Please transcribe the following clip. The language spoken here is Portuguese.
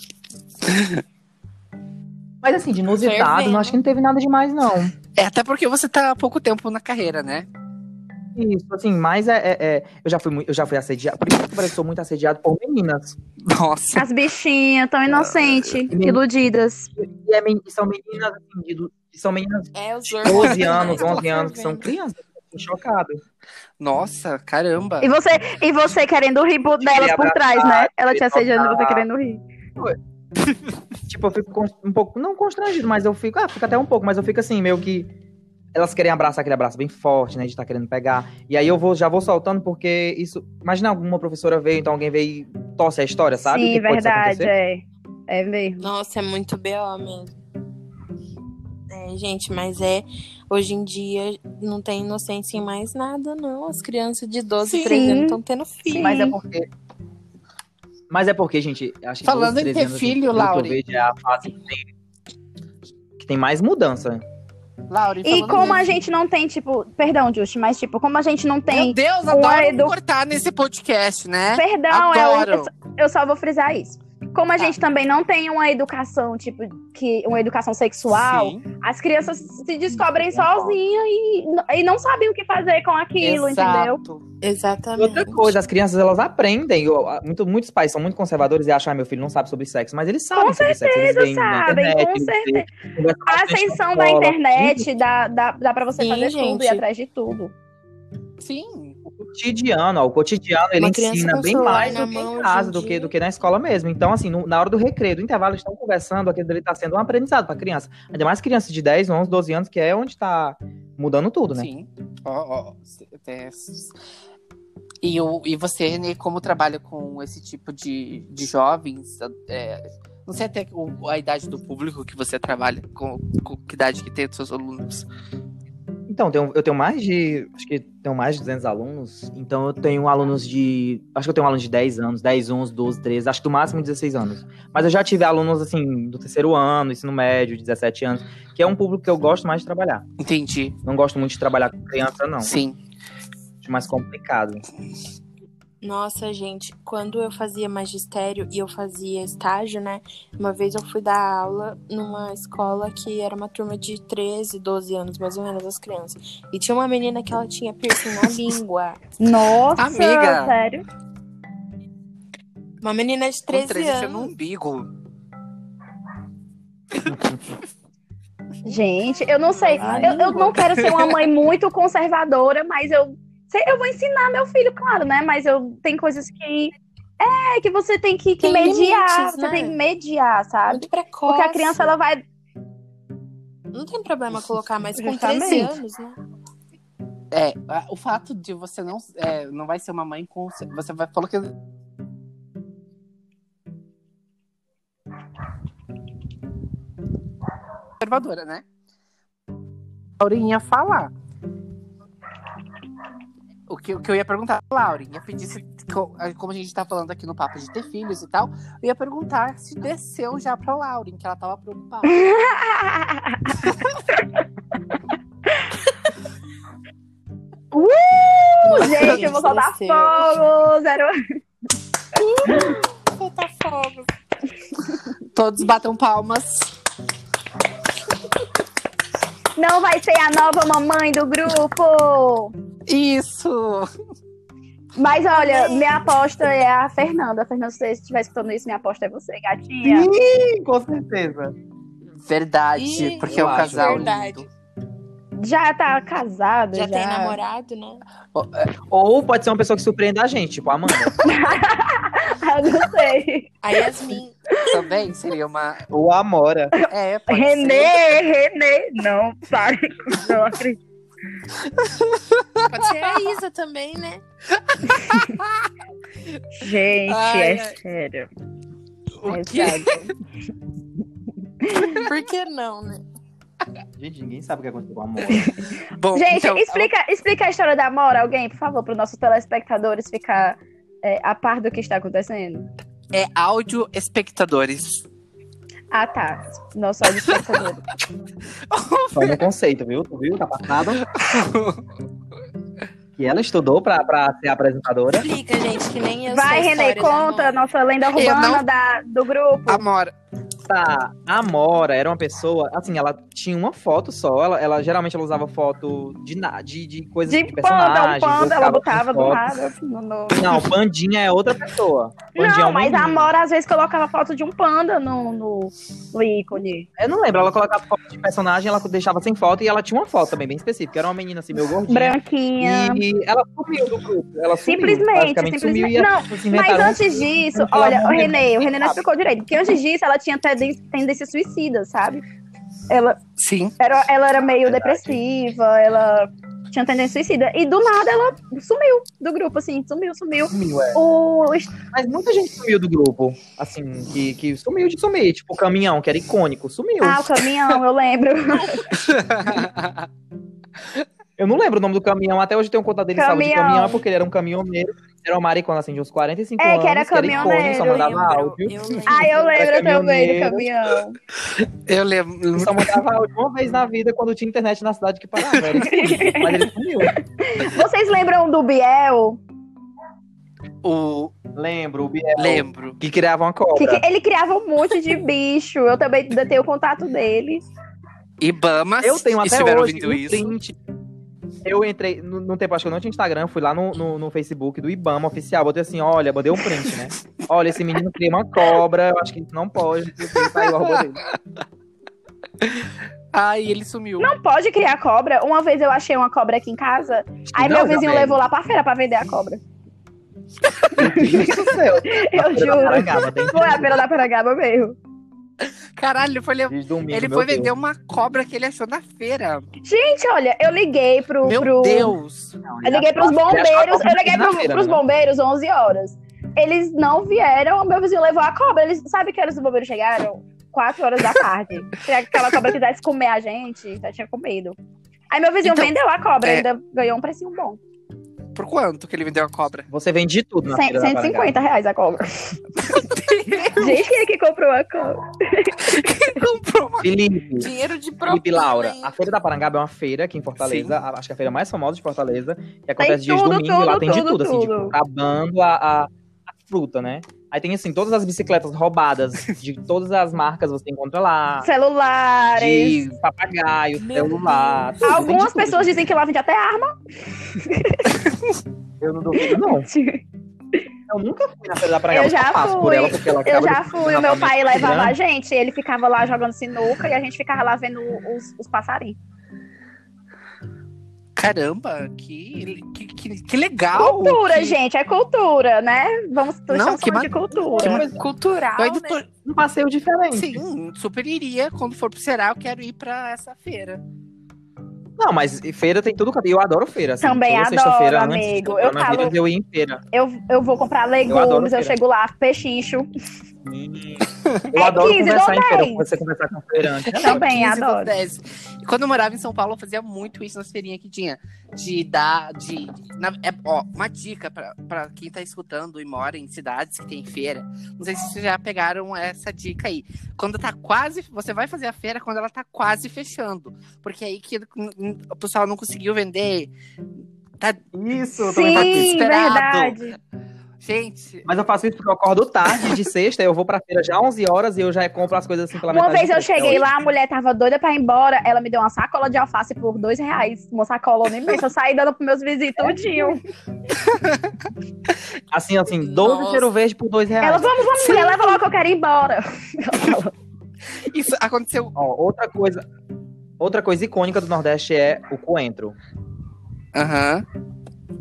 Mas assim, de inusitado, Fervendo. não acho que não teve nada demais, não. É até porque você tá há pouco tempo na carreira, né? Isso, assim, mas é, é- é- eu, já fui, mui- eu já fui assediado. Por isso que eu sou muito assediado por meninas. Nossa. As bichinhas Ah, tão inocentes, menino- iludidas. E é men- e são meninas, assim, de do- e são meninas É, os de 12 hormônios. anos, Tá 11 anos, que são fervendo. crianças. assim, Chocado. Nossa, caramba. E você, e você querendo rir por- delas por abraçar, trás, né? Ela te queria assediando e você tocar. querendo rir. Tipo, eu fico con- um pouco, não constrangido, mas eu fico, ah, fico até um pouco, mas eu fico assim, meio que. Elas querem abraçar aquele abraço bem forte, né? De estar querendo pegar. E aí eu vou, já vou soltando, porque isso. Imagina alguma professora veio, então alguém veio e torce a história, sabe? Sim, Que pode isso verdade, acontecer. é. É mesmo. Nossa, é muito B.O. mesmo. É, gente, mas é. Hoje em dia não tem inocência em mais nada, não. As crianças de 12, Sim. 13 anos estão tendo filho. Mas é Sim. porque. Mas é porque, gente, acho que Falando em 12, ter 13 anos, filho, pelo que eu Laure. vejo, É a fase que tem, que tem mais mudança. Laura, E falando como a nisso- gente não tem, tipo, perdão, Just, mas tipo, como a gente é não Meu tem. Deus, uma adoro edu- cortar nesse podcast, né? Perdão, é eu, adoro. eu só vou frisar isso. Como a Tá. gente também não tem uma educação, tipo, que uma educação sexual, Sim, as crianças se descobrem sozinhas e, e não sabem o que fazer com aquilo, entendeu? exato. E Exatamente. outra coisa, as crianças elas aprendem. Eu- a- muito- muitos pais são muito conservadores e acham, ah, meu filho não sabe sobre sexo, mas eles sabem Com sobre sexo. Eles veem na sabem, internet, com eles veem- certeza. conversam A bastante na ascensão da escola. internet dá, dá, dá pra você Sim, fazer tudo gente. e atrás de tudo. Sim. O cotidiano, ó, o cotidiano ele Uma criança ensina com bem celular mais na do que mão em hoje casa, em do que, dia. do que na escola mesmo. Então, assim, no- na hora do recreio, do intervalo, eles estão conversando, aquilo ali está sendo uma aprendizado para criança. Ainda mais crianças de 10, 11, 12 anos, que é onde está mudando tudo, né? Sim. Ó, ó, c- é, s- E, o, e você, Renê, como trabalha com esse tipo de, de jovens? é, não sei até o- a idade do público que você trabalha, com, com que idade que tem os seus alunos. Então, tenho- eu tenho mais de. Acho que tenho mais de 200 alunos. Então, eu tenho alunos de. Acho que eu tenho alunos de 10 anos, 10, 11, 12, 13, acho que do máximo 16 anos. Mas eu já tive alunos, assim, do terceiro ano, ensino médio, 17 anos, que é um público que eu gosto mais de trabalhar. Entendi. Não gosto muito de trabalhar com criança, não. Sim. Acho mais complicado. Nossa, gente, quando eu fazia magistério e eu fazia estágio, né? Uma vez eu fui dar aula numa escola que era uma turma de 13, 12 anos, mais ou menos, as crianças. E tinha uma menina que ela tinha piercing na língua. Nossa, Amiga. sério. Uma menina de Com 13, 13 tinha no anos. umbigo. Gente, eu não sei. Ai, Eu, eu não quero ser uma mãe muito conservadora, mas eu sei, eu vou ensinar meu filho, claro, né? Mas eu tem coisas que é que você tem que, que Tem mediar, limites, você né? tem que mediar, sabe? Muito precoce. Porque a criança ela vai Não tem problema colocar, mas com Justamente. 13 anos, né? É, a- o fato de você não, é, não vai ser uma mãe com. Você vai falou que conservadora, né? Lauren ia falar. O que, o que eu ia perguntar pra Lauren, ia pedir se, co- a- como a gente tá falando aqui no papo de ter filhos e tal, eu ia perguntar se desceu já pra Lauren, que ela tava preocupada. Uh, gente, eu vou soltar Desceu. fogo, zero. Soltar fogo. Todos batam palmas. Não vai ser a nova mamãe do grupo. Isso! Mas olha, minha aposta é a Fernanda. Fernanda, se você estiver escutando isso, minha aposta é você, gatinha. Sim, com certeza. Verdade, Ih, porque é eu um acho, casal verdade. lindo. Já tá casada, já. Já, tem namorado, né? Ou pode ser uma pessoa que surpreenda a gente, tipo a Amanda. Eu não sei. A Yasmin. Também seria uma. Ou a Amora. É, pode ser. Renê, Renê. Não, pare. Não acredito. Pode ser a Isa também, né? Gente, Ai, é ai. sério. O É quê? sério. Por que não, né? Gente, ninguém sabe o que aconteceu com a Amora. Bom, Gente, então, explica, explica a história da Amora, alguém, por favor, para os nossos telespectadores ficar é, a par do que está acontecendo. é áudio espectadores. Ah, tá. Nosso áudio espectador. Só no conceito, viu? Tu viu? Tá passado. que ela estudou pra, pra ser apresentadora. Explica, gente, que nem eu Vai, sei a Renê, história da conta a Amora. nossa lenda urbana não- da, do grupo. Amora, Tá, a Amora era uma pessoa, assim, ela tinha uma foto só. Ela, ela- geralmente ela usava foto de, na- de, de coisas de, de panda, um personagens. panda, ela botava colocava do foto. nada. assim, no- no- Não, Pandinha é outra pessoa. Pandinha é Não, uma mas a menina. Amora às vezes colocava foto de um panda no, no, no ícone. Eu não lembro, ela colocava foto de personagem, ela deixava sem foto e ela tinha uma foto também bem específica. Era uma menina assim, meio gordinha. Branquinha. E ela sumiu do grupo. Ela sumiu, Simplesmente, basicamente sumiu e simplesmente. as Não, pessoas mas inventaram antes disso, não fala olha, o muito, Renê, o Renê não sabe? explicou direito. Porque antes disso, ela tinha tendência, tendência suicida, sabe? Ela sim. era, ela era meio depressiva, ela tinha tendência suicida. E do nada ela sumiu do grupo, assim, sumiu, sumiu. sumiu, é. O, Mas muita gente sumiu do grupo. Assim, que, que sumiu de sumir. Tipo, o caminhão, que era icônico, sumiu. ah, o caminhão, eu lembro. Eu não lembro o nome do caminhão, até hoje eu tenho um contato dele em sala de Caminhão. caminhão, porque ele era um caminhoneiro. Era uma maricona assim, de uns 45 É, anos. que era icônico, só caminhoneiro. mandava áudio. Eu lembro. Ah, eu lembro também do caminhoneiro. caminhão. Eu lembro. Ele só mandava áudio uma vez na vida quando tinha internet na cidade que parava. Era icônico, mas ele sumiu. Vocês lembram do Biel? O... Lembro, o Biel. Lembro. Que criava uma Que- cobra. que ele criava um monte de bicho. Eu também tenho o contato dele. Ibamas. Eu tenho se até estiver hoje ouvindo um isso. print. Eu entrei, no, no tempo, acho que eu não tinha Instagram, fui lá no, no, no Facebook do Ibama oficial, botei assim, olha, mandei um print, né? Olha, esse menino cria uma cobra, eu acho que isso não pode, não sei o quê, saiu o arroba dele. Ai, ele sumiu. Não pode criar cobra. Uma vez eu achei uma cobra aqui em casa. Aí Não, meu vizinho Isabelle, levou lá pra feira pra vender a cobra. meu Deus do céu, Eu Feira da juro. Parangaba, tem Foi a feira da Paragaba mesmo. Caralho, ele foi, lev- desde domingo, ele meu foi Deus. vender uma cobra que ele achou na feira. Gente, olha, eu liguei pro. Meu pro- Deus. Eu liguei pros Ele achou bombeiros. a Eu cobra liguei na pro, feira, pros né? bombeiros 11 horas. Eles não vieram, meu vizinho levou a cobra. Eles sabe que horas os bombeiros chegaram? 4 horas da tarde. Se aquela cobra quisesse comer a gente, já tinha comido. Aí meu vizinho Então, vendeu a cobra, é. ainda ganhou um precinho bom. Por quanto que ele vendeu a cobra? Você vende de tudo na Cem- Feira da Parangaba. 150 reais a cobra. Gente, quem é que comprou a cobra? Comprou uma Felipe, Dinheiro de propina, Felipe Laura, hein? a Feira da Parangaba é uma feira aqui em Fortaleza, a- acho que é a feira mais famosa de Fortaleza, que acontece dias de tudo, domingo, e lá tudo, tem de tudo, tudo, assim, tudo. tipo, acabando a, a- a fruta, né? Aí tem, assim, todas as bicicletas roubadas de todas as marcas você encontra lá. Celulares. De papagaio, Meu celular. tudo, tem de Algumas tudo. pessoas dizem que lá vende até arma. Eu não duvido, não. Eu nunca fui na Feira da Parangaba, Eu já só passo por fui. ela, porque ela Eu acaba já de- fui, o meu pai levava a gente, ele ficava lá jogando sinuca e a gente ficava lá vendo os, os passarinhos. Caramba, que, que, que, que legal. Cultura, que- gente, é cultura, né? Vamos Não, estamos que falando de Que cultura. coisa cultural, Vai do- né? Um passeio diferente. Uhum. Sim, um super iria. Quando for pro Ceará, eu quero ir pra essa feira. Não, mas feira tem tudo. Eu adoro feira. Assim, Também toda adoro, sexta-feira, antes amigo. do Eu coronavírus, tava- eu ia em feira. Eu, eu vou comprar adoro legumes, eu, feira. chego lá, pechincho. Eu É adoro 15, não conversar em feira, tem. você conversar com feirante. Eu também 15 do adoro. 10. E Quando eu morava em São Paulo, eu fazia muito isso nas feirinhas que tinha. De dar. De, na- é, ó, uma dica pra, pra quem tá escutando e mora em cidades que tem feira. Não sei se vocês já pegaram essa dica aí. Quando tá quase. Você vai fazer a feira quando ela tá quase fechando. Porque é aí que n- n- o pessoal não conseguiu vender. Tá Isso, eu também faço isso. Sim, desesperado. verdade. Gente, Mas eu faço isso porque eu acordo tarde de sexta, eu vou pra feira já 11 horas e eu já compro as coisas assim pela Uma metade vez do eu preço. cheguei lá, a mulher tava doida pra ir embora, ela me deu uma sacola de alface por dois reais. Uma sacola imensa, eu saí dando pros meus vizinhos tudinho. Assim, assim, 12 Nossa. cheiro verde por 2 reais. Ela, vamos, vamos, mulher, leva logo que eu quero ir embora. isso aconteceu. Ó, outra coisa. Outra coisa icônica do Nordeste é o coentro. Aham.